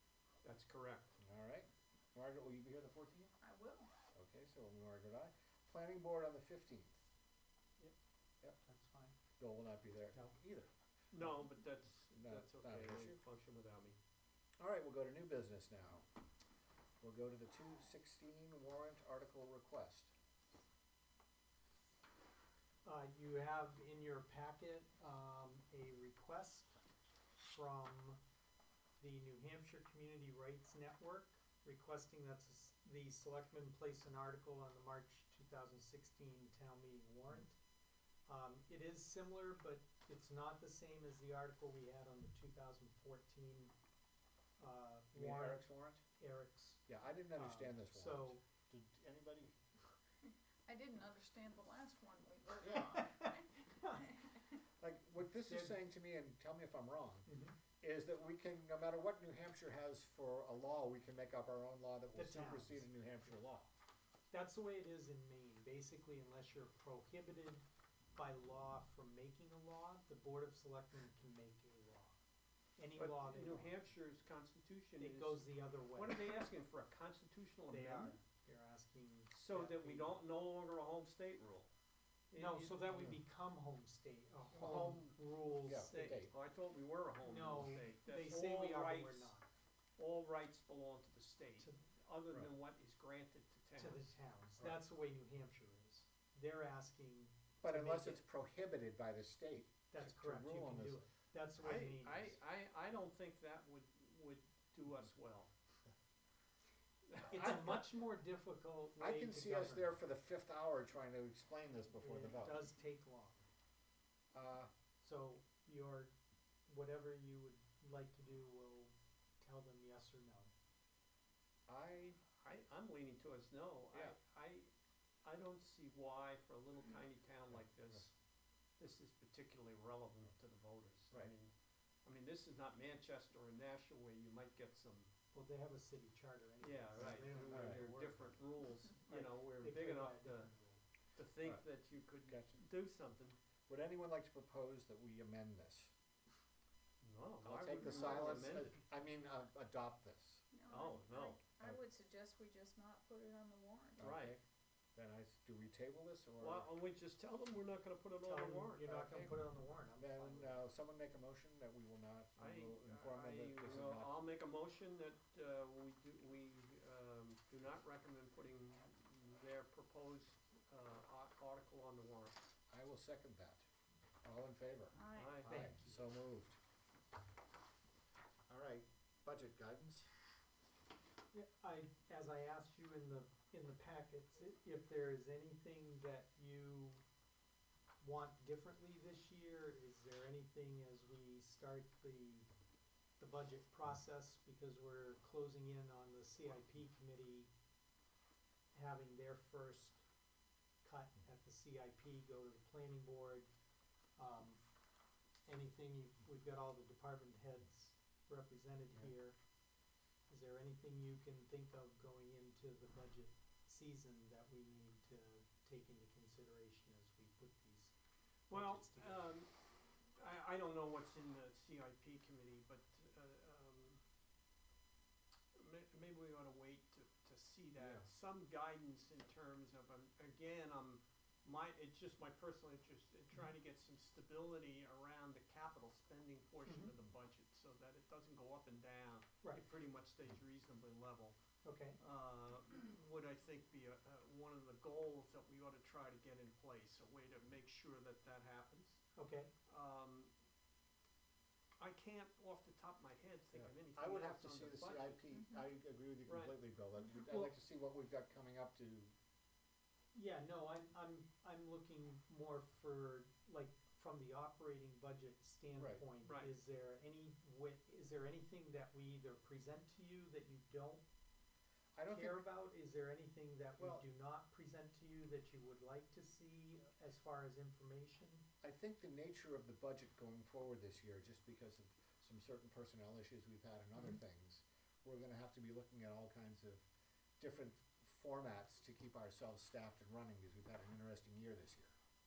That's correct. All right. Margaret, will you be here the fourteenth? I will. Okay, so Margaret, I. Planning board on the fifteenth. That's fine. Bill will not be there No. either. No, but that's, No, that's not okay, an they issue. function without me. All right, we'll go to new business now. We'll go to the two sixteen warrant article request. Uh, you have in your packet, um, a request from the New Hampshire Community Rights Network requesting that s- the selectmen place an article on the March two thousand sixteen town meeting warrant. Um, it is similar, but it's not the same as the article we had on the two thousand fourteen, uh, You mean warrant, Eric's warrant? Eric's. Yeah, I didn't um, understand this So, warrant. Did anybody? I didn't understand the last one we voted on. Like, what this is Did- saying to me, and tell me if I'm wrong, Mhm. is that we can, no matter what New Hampshire has for a law, we can make up our own law that will The towns. supersede a New Hampshire law. That's the way it is in Maine, basically unless you're prohibited by law from making a law, the Board of Selectmen can make a law. Any But law they New want, Hampshire's constitution it is, goes the other what are way, they asking for, a constitutional they are, amendment? they're asking. So that we don't, no longer a home state rule. Oh, It- No, it- so that we become home state, a home Home- rule yeah, state. state. Oh, I thought we were a home No, rule state. They That say we all are, but we're rights- not, All rights belong to the state, to, other Right. than what is granted to to the towns. towns, Right. that's the way New Hampshire is. They're asking, But To make unless it- it's prohibited by the state. that's To- to correct, you rule on can this. do it, that's the way Maine I, is. I, I, I don't think that would, would do us well. It's a much more difficult way I to can see us govern. there for the fifth hour trying to explain this before the It vote. does take long. Uh, So your, whatever you would like to do will tell them yes or no. I, I, I'm leaning towards no. Yeah. Mm. I, I, I don't see why for a little tiny town like this, this is particularly relevant to the voters. I Right. mean, I mean, this is not Manchester or Nashua where you might get some, Well, they have a city charter anyway. yeah, so right, they don't Right. really there are work. different rules, you Right. know, we're They big play enough by a to, different rule. to think Right. that you could Gotcha. do something. would anyone like to propose that we amend this? No, I'll why would take the we wanna silence, amend as- it? I mean, uh, adopt this. I- Oh, no. Oh, I I would suggest we just not put it on the warrant. Right. Okay. Then I, s- do we table this or? Well, we just tell them we're not gonna put it Tell on the them warrant. You're not gonna Okay. put it on the warrant, I'm Then, fine with it. uh, someone make a motion that we will not, I, we will inform I, them that this is will- not. I'll make a motion that, uh, we do, we, um, do not recommend putting their proposed, uh, ar- article on the warrant. I will second that. All in favor? I, Aye. Thank you. So moved. All right, budget guidance. Yeah, I, as I asked you in the, in the packets, i- if there is anything that you want differently this year, is there anything as we start the, the budget process, because we're closing in on the CIP committee having their first cut at the CIP, go to the planning board, um, anything, you- we've got all the department heads represented Yeah. here. Is there anything you can think of going into the budget season that we need to take into consideration as we put these Well, budgets together? um, I, I don't know what's in the CIP committee, but, uh, um, ma- maybe we ought to wait to, to see Yeah. that, some guidance in terms of, um, again, um, my, it's just my personal interest in trying to get some stability around the capital spending portion of the budget, so that it doesn't go up and down. Right. It pretty much stays reasonably level Okay, uh, would I think be a, a, one of the goals that we ought to try to get in place, a way to make sure that that happens. okay, Um, I can't off the top of my head think of anything I would have to else on see the the budget. CIP, I agree with you Right. completely, Bill, I'd- I'd Well- like to see what we've got coming up to, yeah, no, I'm, I'm, I'm looking more for, like, from the operating budget standpoint, right. is there any wi- is there anything that we either present to you that you don't I don't think, care about? Is there anything that we Well- do not present to you that you would like to see as far as information? I think the nature of the budget going forward this year, just because of some certain personnel issues we've had and other things, we're gonna have to be looking at all kinds of different formats to keep ourselves staffed and running, because we've had an interesting year this year.